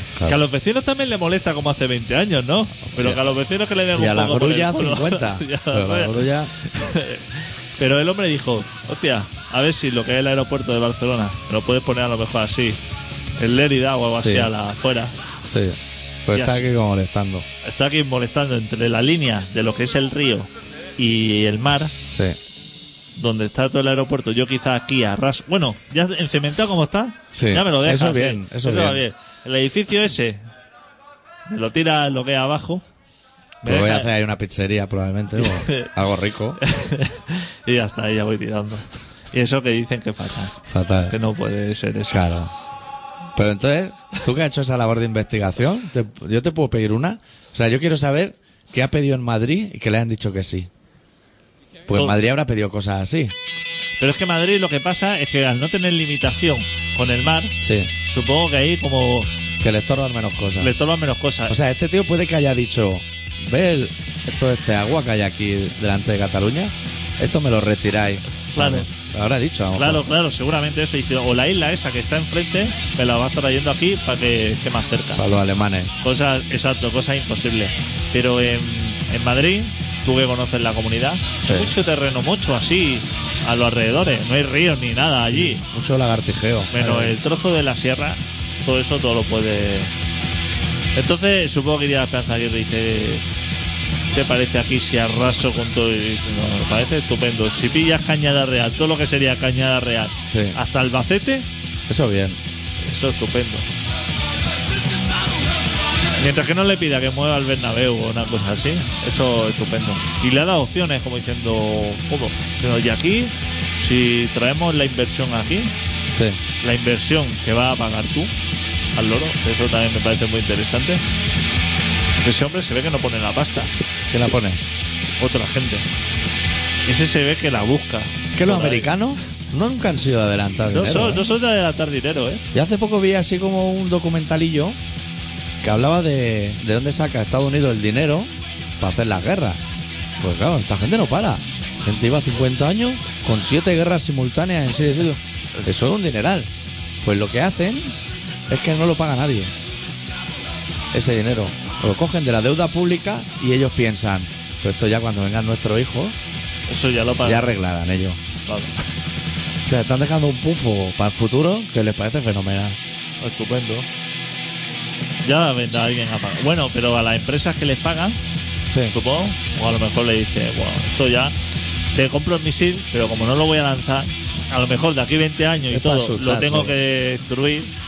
Claro. Que a los vecinos también le molesta como hace 20 años, ¿no? Pero que a los vecinos que le den Y un a la poco por el grulla culo. 50. Y a la Pero la grulla. grulla. Pero el hombre dijo, hostia, a ver si lo que es el aeropuerto de Barcelona, lo puedes poner a lo mejor así, en Lérida o algo Sí. así a la afuera. Sí. Pues Y está así. aquí como molestando. Está aquí molestando entre las líneas de lo que es el río y el mar, Sí. donde está todo el aeropuerto. Yo quizás aquí a ras... Bueno, ya encementado como está, Sí. ya me lo dejas. Eso sí. bien, eso va bien. bien. El edificio ese, me lo tira lo que es abajo. me Pues voy a deja- hacer ahí una pizzería probablemente. o algo rico. y ya está, y ya voy tirando. Y eso que dicen que fatal, Fatal. que no puede ser eso. Claro. Pero entonces, tú que has hecho esa labor de investigación, te- yo te puedo pedir una. O sea, yo quiero saber qué ha pedido en Madrid y que le han dicho que sí. Pues en Todo. Madrid habrá pedido cosas así. Pero es que Madrid lo que pasa es que al no tener limitación con el mar, Sí. supongo que ahí como Que le estorban menos cosas. le toman menos cosas. O sea, este tío puede que haya dicho, ve el- esto este agua que hay aquí delante de Cataluña, esto me lo retiráis. Claro. Lo habrá dicho. a lo Claro, mejor. claro, seguramente eso. dice, o la isla esa que está enfrente, me la vas trayendo aquí para que esté más cerca. Para los alemanes. Cosas, exacto, cosas imposibles. Pero en, en Madrid, tú que conoces la comunidad, hay Sí. mucho terreno, mucho así, a los alrededores. No hay ríos ni nada allí. Mucho lagartijeo. Menos el trozo de la sierra, todo eso todo lo puede. Entonces, supongo que iría a Esperanza Aguirre y dice: ¿Te parece aquí si arraso con todo? Y dice, no, me parece estupendo. Si pillas Cañada Real, todo lo que sería Cañada Real, Sí. hasta Albacete, Eso bien. eso es estupendo. Mientras que no le pida que mueva el Bernabéu o una cosa así, eso es estupendo. Y le ha dado opciones, como diciendo, ¿cómo? Diciendo, y aquí, si traemos la inversión aquí, Sí. la inversión que va a pagar tú al loro, que eso también me parece muy interesante. Ese hombre se ve que no pone la pasta, ¿Quién la pone? otra gente. Ese se ve que la busca. Que los Por ahí. americanos nunca han sido adelantados. No dinero, son, ¿eh? no son de adelantar dinero, ¿eh? Y hace poco vi así como un documentalillo que hablaba de, de dónde saca Estados Unidos el dinero para hacer las guerras. Pues claro, esta gente no para. Gente iba 50 años con siete guerras simultáneas en seis sitios. Eso es un dineral. Pues lo que hacen es que no lo paga nadie. Ese dinero. Lo cogen de la deuda pública y ellos piensan, pues esto ya cuando vengan nuestros hijos, Eso ya lo paga. ya arreglarán ellos. Claro. O sea, están dejando un pufo para el futuro que les parece fenomenal. Estupendo. Ya vendrá alguien a pagar. Bueno, pero a las empresas que les pagan, Sí. supongo, o a lo mejor le dice, bueno, esto ya, te compro el misil, pero como no lo voy a lanzar, a lo mejor de aquí 20 años y Es para todo lo asustar, tengo sí. que destruir,